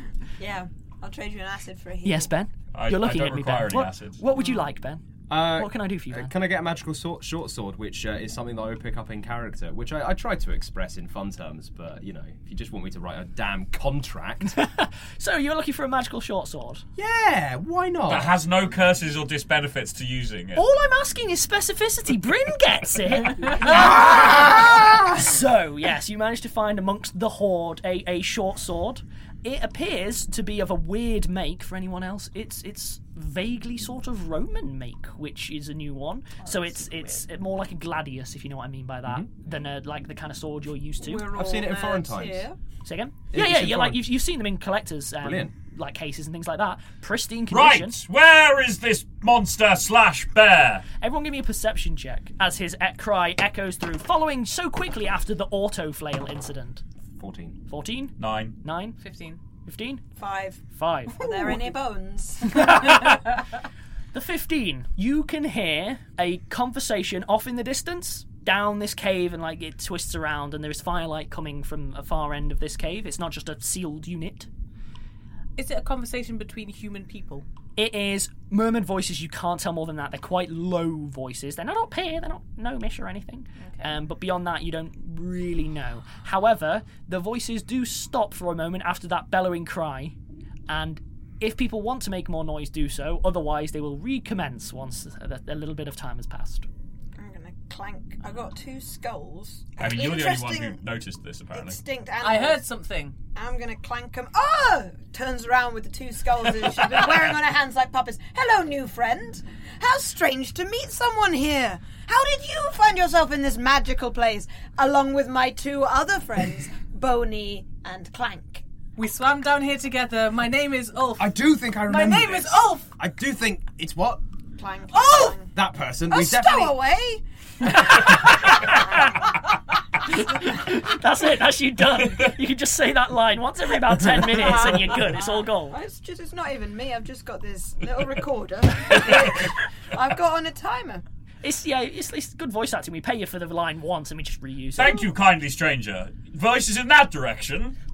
Yeah, I'll trade you an acid for a heal. Yes, Ben. I- You're I looking don't at me, require any Ben. what, acid. what Mm. would you like, Ben? Uh, What can I do for you, uh, Ben? Can I get a magical sword, short sword, which uh, is something that I would pick up in character, which I, I try to express in fun terms, but you know, if you just want me to write a damn contract, So you're looking for a magical short sword. yeah, why not? That has no curses or disbenefits to using it. All I'm asking is specificity. Bryn gets it. so yes, you managed to find amongst the horde a, a short sword. It appears to be of a weird make for anyone else. It's it's vaguely sort of Roman make, which is a new one. Oh, so it's it's more like a gladius, if you know what I mean by that, than a, like the kind of sword you're used to. We're Mm-hmm. I've seen all it in foreign nerds times. here. Say again? It Yeah, is yeah, in yeah. Like foreign. you've, you've seen them in collectors, um, Brilliant. like cases and things like that. Pristine condition. Right, where is this monster slash bear? Everyone give me a perception check as his e- cry echoes through, following so quickly after the auto flail incident. Fourteen. 14, Nine. 9, 15. 15, Five. 5. Are there any bones? The 15, you can hear a conversation off in the distance down this cave and like it twists around and there's firelight coming from a far end of this cave. It's not just a sealed unit. Is it a conversation between human people? It is murmured voices. You can't tell more than that. They're quite low voices. They're not up here. They're not gnomish or anything. Um, but beyond that, you don't really know. However, the voices do stop for a moment after that bellowing cry, and if people want to make more noise, do so. Otherwise, they will recommence once a, a little bit of time has passed. I'm going to clank. I got two skulls. I mean, you're the only one Interesting who noticed this, apparently. extinct animals. I heard something. I'm gonna clank them. Oh! Turns around with the two skulls that she's been wearing on her hands like puppets. Hello, new friend. How strange to meet someone here. How did you find yourself in this magical place, along with my two other friends, Boney and Clank? We swam down here together. My name is Ulf. I do think I My remember. name this. is Ulf. I do think it's what Clank. Ulf! that person. A we definitely. stowaway? That's it. That's you done. You can just say that line once every about ten minutes, and you're good. It's all gold. It's just, it's not even me. I've just got this little recorder. I've got on a timer. It's yeah. It's, it's good voice acting. We pay you for the line once, and we just reuse it. Thank you kindly, stranger. Voices in that direction.